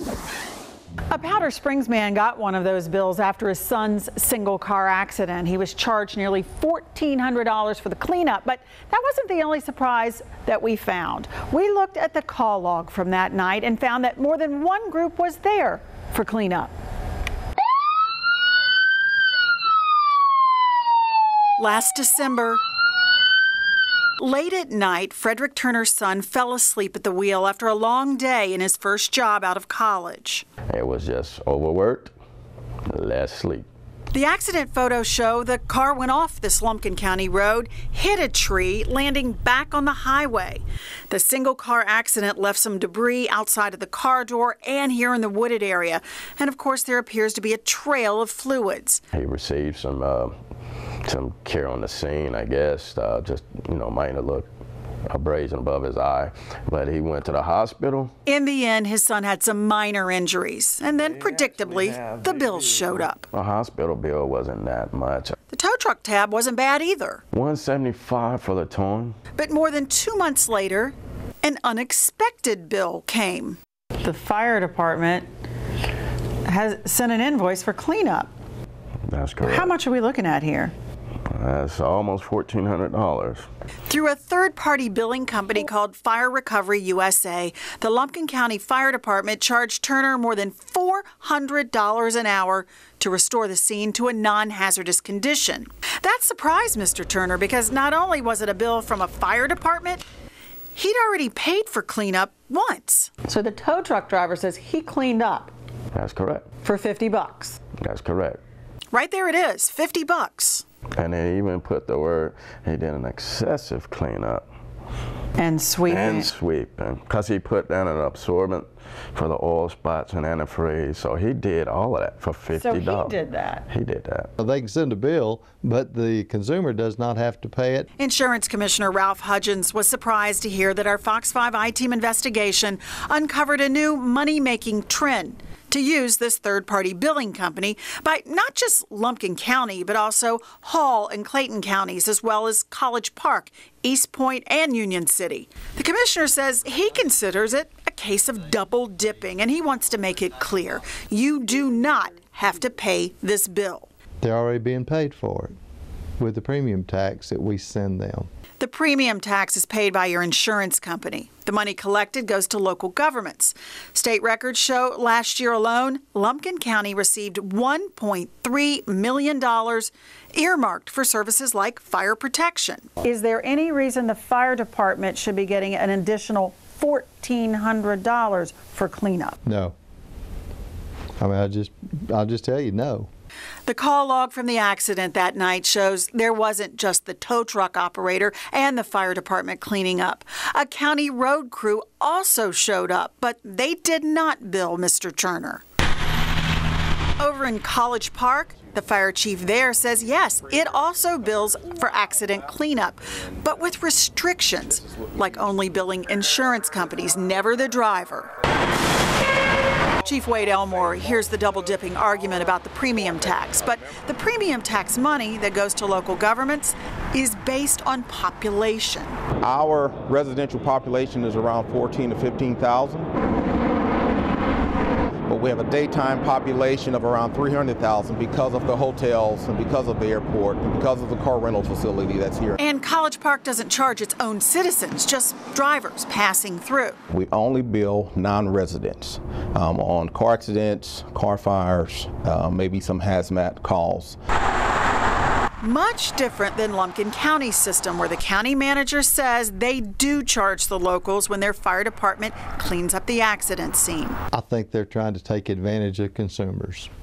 A Powder Springs man got one of those bills after his son's single car accident. He was charged nearly $1,400 for the cleanup, but that wasn't the only surprise that we found. We looked at the call log from that night and found that more than one group was there for cleanup. Last December, Late at night, Fredrick Turner's son fell asleep at the wheel after a long day in his first job out of college. It was just overworked, less sleep. The accident photos show the car went off this Lumpkin County road, hit a tree, landing back on the highway. The single car accident left some debris outside of the car door and here in the wooded area. And of course, there appears to be a trail of fluids. He received some uh, some care on the scene, I guess. Uh, just, you know, minor look abrasion above his eye. But he went to the hospital. In the end, his son had some minor injuries. And then, predictably, the bills showed up. A hospital bill wasn't that much. The tow truck tab wasn't bad either. 175 for the towing. But more than two months later, an unexpected bill came. The fire department has sent an invoice for cleanup. That's correct. How much are we looking at here? That's almost $1,400. Through a third party billing company called Fire Recovery USA, the Lumpkin County Fire Department charged Turner more than $400 an hour to restore the scene to a non hazardous condition. That surprised Mr. Turner because not only was it a bill from a fire department, he'd already paid for cleanup once. So the tow truck driver says he cleaned up. That's correct. For 50 bucks. That's correct. Right there it is, 50 bucks. And they even put the word, he did an excessive cleanup. And sweeping. And sweeping. Because he put down an absorbent for the oil spots and antifreeze. So he did all of that for $50. So he did that. He did that. They can send a bill, but the consumer does not have to pay it. Insurance Commissioner Ralph Hudgens was surprised to hear that our Fox 5 I-Team investigation uncovered a new money-making trend to use this third party billing company by not just Lumpkin County, but also Hall and Clayton counties, as well as College Park, East Point, and Union City. The commissioner says he considers it a case of double dipping, and he wants to make it clear you do not have to pay this bill. They're already being paid for it with the premium tax that we send them. The premium tax is paid by your insurance company. The money collected goes to local governments. State records show last year alone, Lumpkin County received $1.3 million earmarked for services like fire protection. Is there any reason the fire department should be getting an additional $1,400 for cleanup? No. I mean, I just, I'll just tell you no. The call log from the accident that night shows there wasn't just the tow truck operator and the fire department cleaning up. A county road crew also showed up, but they did not bill Mr. Turner. Over in College Park, the fire chief there says yes, it also bills for accident cleanup, but with restrictions, like only billing insurance companies, never the driver. Chief Wade Elmore hears the double dipping argument about the premium tax, but the premium tax money that goes to local governments is based on population. Our residential population is around 14 to 15,000 but we have a daytime population of around 300,000 because of the hotels and because of the airport and because of the car rental facility that's here. And College Park doesn't charge its own citizens, just drivers passing through. We only bill non-residents um, on car accidents, car fires, uh, maybe some hazmat calls. Much different than Lumpkin County system, where the county manager says they do charge the locals when their fire department cleans up the accident scene. I think they're trying to take advantage of consumers.